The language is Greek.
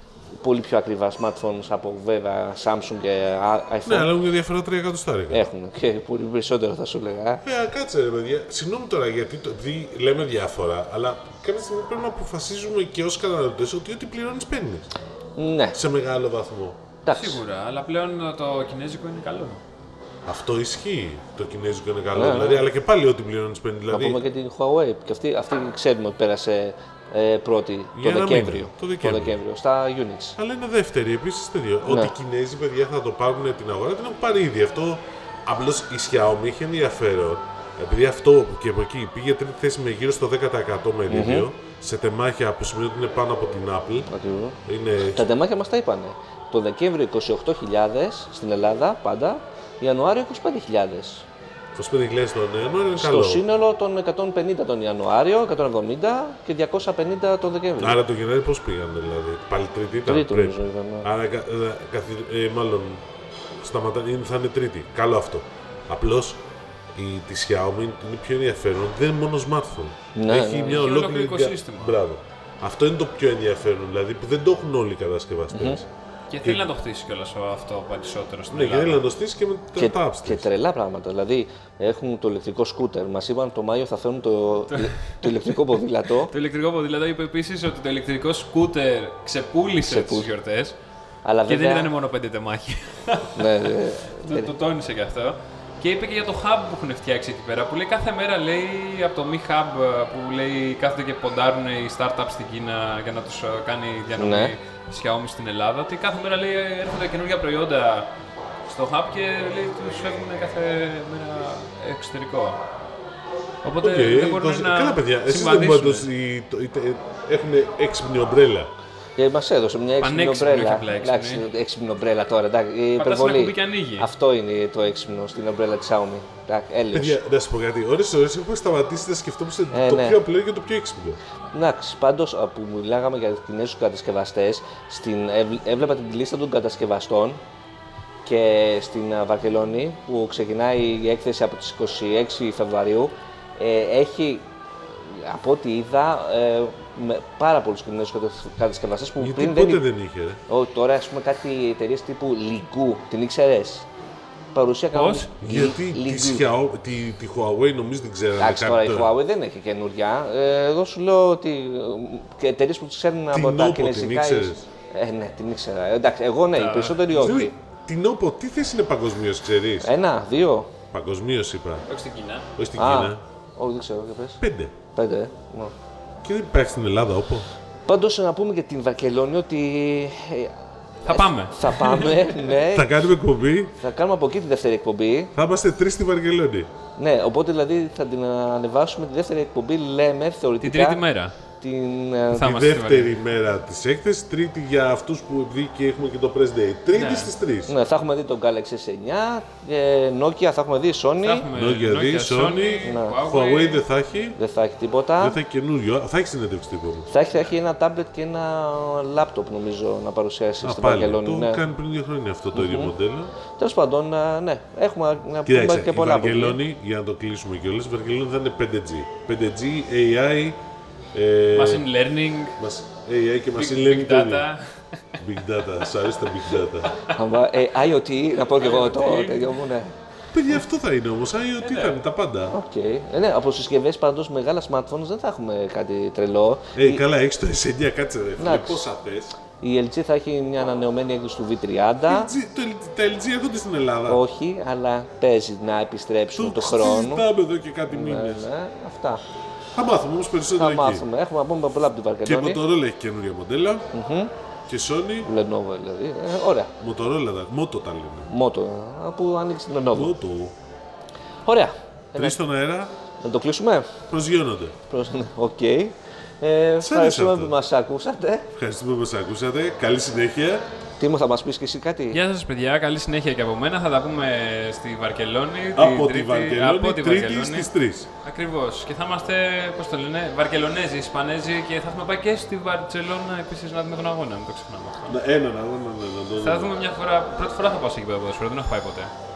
πολύ πιο ακριβά smartphones από βέβαια Samsung και iPhone. ναι, αλλά έχουν διαφορά 3 εκατοστάρικα. Έχουν και πολύ περισσότερο θα σου λέγα. Ε, κάτσε ρε παιδιά. Συγγνώμη τώρα γιατί το, δι, λέμε διάφορα, αλλά κάποια στιγμή πρέπει να αποφασίζουμε και ω καταναλωτέ ότι ό,τι πληρώνει παίρνει. Ναι, Σε μεγάλο βαθμό. εντάξει. Σίγουρα, αλλά πλέον το κινέζικο είναι καλό. Αυτό ισχύει. Το κινέζικο είναι καλό. δηλαδή, αλλά και πάλι ό,τι πληρώνει παίρνει. Ναι. Να Δηλαδή, πούμε και την Huawei, και αυτή, αυτή ξέρουμε ότι πέρασε ε, πρώτη Για το, ένα Δεκέμβριο, μήνα, το Δεκέμβριο. στα Unix. Αλλά είναι δεύτερη επίση τέτοιο. Ναι. Ότι οι Κινέζοι παιδιά θα το πάρουν την αγορά την έχουν πάρει ήδη. Αυτό απλώ η Xiaomi είχε ενδιαφέρον. Επειδή αυτό και από εκεί πήγε τρίτη θέση με γύρω στο 10% μερίδιο σε τεμάχια που σημαίνει ότι είναι πάνω από την Apple. Ακριβώς. Είναι Τα τεμάχια μας τα είπανε. Το Δεκέμβριο 28.000 στην Ελλάδα πάντα, Ιανουάριο 25.000. 25.000 τον Ιανουάριο, είναι Στο καλό. σύνολο των 150 τον Ιανουάριο, 170 και 250 τον Δεκέμβριο. Άρα το Γενάρη πώ πήγαν δηλαδή. Πάλι τρίτη ήταν. Τρίτη, πρέπει. νομίζω, ήταν, ναι. Άρα κα- ε, καθι- ε, μάλλον σταματά, είναι- θα είναι τρίτη. Καλό αυτό. Απλώ η τη Xiaomi είναι πιο ενδιαφέρον ότι δεν είναι μόνο smartphone. Ναι, Έχει ναι. μια ολόκληρο ολόκληρη. οικοσύστημα. Μπράβο. Αυτό είναι το πιο ενδιαφέρον δηλαδή που δεν το έχουν όλοι οι κατασκευαστες Και θέλει να το χτίσει κιόλα αυτό περισσότερο στην Ε, Ναι, και Ελλάδα. θέλει να το στήσει και με τα και, apps και της. τρελά πράγματα. Δηλαδή, έχουν το ηλεκτρικό σκούτερ. Μα είπαν το Μάιο θα φέρουν το, το ηλεκτρικό ποδήλατο. Το ηλεκτρικό ποδήλατο δηλαδή είπε επίση ότι το ηλεκτρικό σκούτερ ξεπούλησε τι Ξεπούλησε. γιορτέ. αλλά Και δεν βέβαια. ήταν μόνο πέντε τεμάχια. ναι, ναι. το, το τόνισε κι αυτό. Και είπε και για το hub που έχουν φτιάξει εκεί πέρα. Που λέει κάθε μέρα λέει από το Mi Hub ε, που λέει κάθονται και ποντάρουν οι startups στην Κίνα για να του κάνει διανομή Ναι. Xiaomi στην Ελλάδα. Ότι κάθε μέρα λέει έρχονται καινούργια προϊόντα στο hub και λέει του φεύγουν κάθε μέρα εξωτερικό. Οπότε Οκ, δεν μπορούν το- να. Καλά, παιδιά. Εσείς δεν συμβαδίσουν. μπορείτε να το- οι- το- οι- ε, Έχουν έξυπνη ομπρέλα. Και μα έδωσε μια έξυπνη Πανέξυπνο, όχι ομπρέλα. απλά έξυπνη. Εντάξει, έξυπνη ομπρέλα τώρα. Εντάξει, η Πατάς ένα υπερβολή. κουμπί και ανοίγει. Αυτό είναι το έξυπνο στην ομπρέλα τη Xiaomi. Εντάξει, έλεος. Παιδιά, να σου πω κάτι. Ωρες ώρες έχουμε σταματήσει να σκεφτόμαστε Ε, το ναι. πιο απλό και το πιο έξυπνο. Εντάξει, πάντω που μιλάγαμε για του Κινέζου κατασκευαστέ, έβλεπα την λίστα των κατασκευαστών και στην α, Βαρκελόνη που ξεκινάει η έκθεση από τις 26 Φεβρουαρίου ε, έχει από ό,τι είδα ε, με πάρα πολλούς Κινέζους κατασ- κατασκευαστές που Γιατί πριν πότε δεν, δεν είχε. ρε. Ω, τώρα, α πούμε, κάτι εταιρείε τύπου Λιγκού, την ήξερε. παρουσία κανονική. Γιατί της Xiao- τη, τη Huawei νομίζω δεν ξέρανε Εντάξει, κάτι τώρα η τώρα. Huawei δεν έχει καινούρια. Ε, εγώ σου λέω ότι ε, εταιρείε που τις ξέρουν από Oppo τα την κινέζικα. ήξερες? Ε, ναι, την ήξερα. Ε, Εντάξει, εγώ ναι, οι περισσότεροι όχι. Ε. Ζωή, Την Oppo, τι θέση είναι παγκοσμίω, ξέρει. Ένα, δύο. Παγκοσμίω είπα. Όχι στην Κίνα. Όχι στην Α, Κίνα. όχι, δεν ξέρω, για πες. Πέντε. Πέντε, ε. ναι. Και δεν υπάρχει στην Ελλάδα Oppo. Πάντως να πούμε για την Βαρκελόνη ότι ε, Θα πάμε. θα πάμε, ναι. Θα κάνουμε εκπομπή, Θα κάνουμε από εκεί τη δεύτερη εκπομπή. θα είμαστε τρει στη Βαρκελόνη. Ναι, οπότε δηλαδή θα την ανεβάσουμε τη δεύτερη εκπομπή, λέμε Την θεωρητικά. τρίτη μέρα. Την, ε, Η Θα είμαστε στη Βαρκελόνη. δεύτερη μέρα τη έκθεση, τρίτη για αυτού που επειδή και έχουμε και το press day. Τρίτη στι τρει. ναι, θα έχουμε δει τον Galaxy S9, ε, Nokia θα έχουμε δει, Sony. Θα έχουμε Nokia δι, Sony, Huawei δεν θα έχει. Δεν θα έχει τίποτα. Δεν θα έχει καινούριο. Θα έχει συνέντευξη τύπου όμω. Θα έχει, θα έχει ένα τάμπλετ και ένα λάπτοπ νομίζω να παρουσιάσει στην Βαρκελόνη. Το Ναι. κάνει πριν δύο χρόνια αυτό το ίδιο μοντέλο. Τέλο πάντων, ε, ναι, έχουμε να πούμε Κοιτάξτε, και η πολλά από εκεί. Βαρκελόνη, για να το κλείσουμε κιόλα, η Βαρκελόνη θα είναι 5G. 5G, AI, ε, Machine learning, μας- AI και machine big learning. data. Big data. Σ' αρέσει τα big data. Αν βα- ε, IoT, να πω και εγώ το τέτοιο μου, ναι. Παιδιά, αυτό θα είναι όμω. Ε, IoT ναι. θα είναι τα πάντα. Οκ. Ε, ναι, από συσκευέ πάντω μεγάλα smartphones δεν θα έχουμε κάτι τρελό. Ε, καλά, έχει το S9, κάτσε ρε. φίλε, Εντάξει. Πόσα θε. Η LG θα έχει μια ανανεωμένη έκδοση του V30. Τα LG έρχονται στην Ελλάδα. Όχι, αλλά παίζει να επιστρέψουμε το χρόνο. Συζητάμε εδώ και κάτι μήνε. Ναι, αυτά. Θα μάθουμε όμω Θα περισσότερο εκεί. μάθουμε. Έχουμε να πούμε πολλά από την Και Βαρκελόνη. Motorola έχει καινούργια μοντέλα. Και Sony, Lenovo δηλαδή. Ε, ωραία. Motorola, τα- Moto τα λένε. Μότο. ε, Που ανήκει στην Lenovo. Moto. Ωραία. Ε, Τρει στον αέρα Να το κλείσουμε. προσγειώνονται. Προς- Οκ. Ε, ευχαριστούμε αυτό. που μας ακούσατε. Ευχαριστούμε που μα ακούσατε. Καλή συνέχεια. Τι μου θα μας πεις και εσύ κάτι. Γεια σας παιδιά, καλή συνέχεια και από μένα. Θα τα πούμε στη Βαρκελόνη. την από τη Τρίτη- Βαρκελόνη, από τη Τρίτη Βαρκελόνη. στι 3. Ακριβώς. Και θα είμαστε, πώς το λένε, Βαρκελονέζοι, Ισπανέζοι και θα έχουμε πάει και στη Βαρκελόνα επίσης να δούμε τον αγώνα, μην το ξεχνάμε αυτό. Έναν αγώνα να- να τον Θα δούμε μια φορά, πρώτη φορά θα πάω σε γήπεδο ποδοσφαίρου, δεν έχω πάει ποτέ.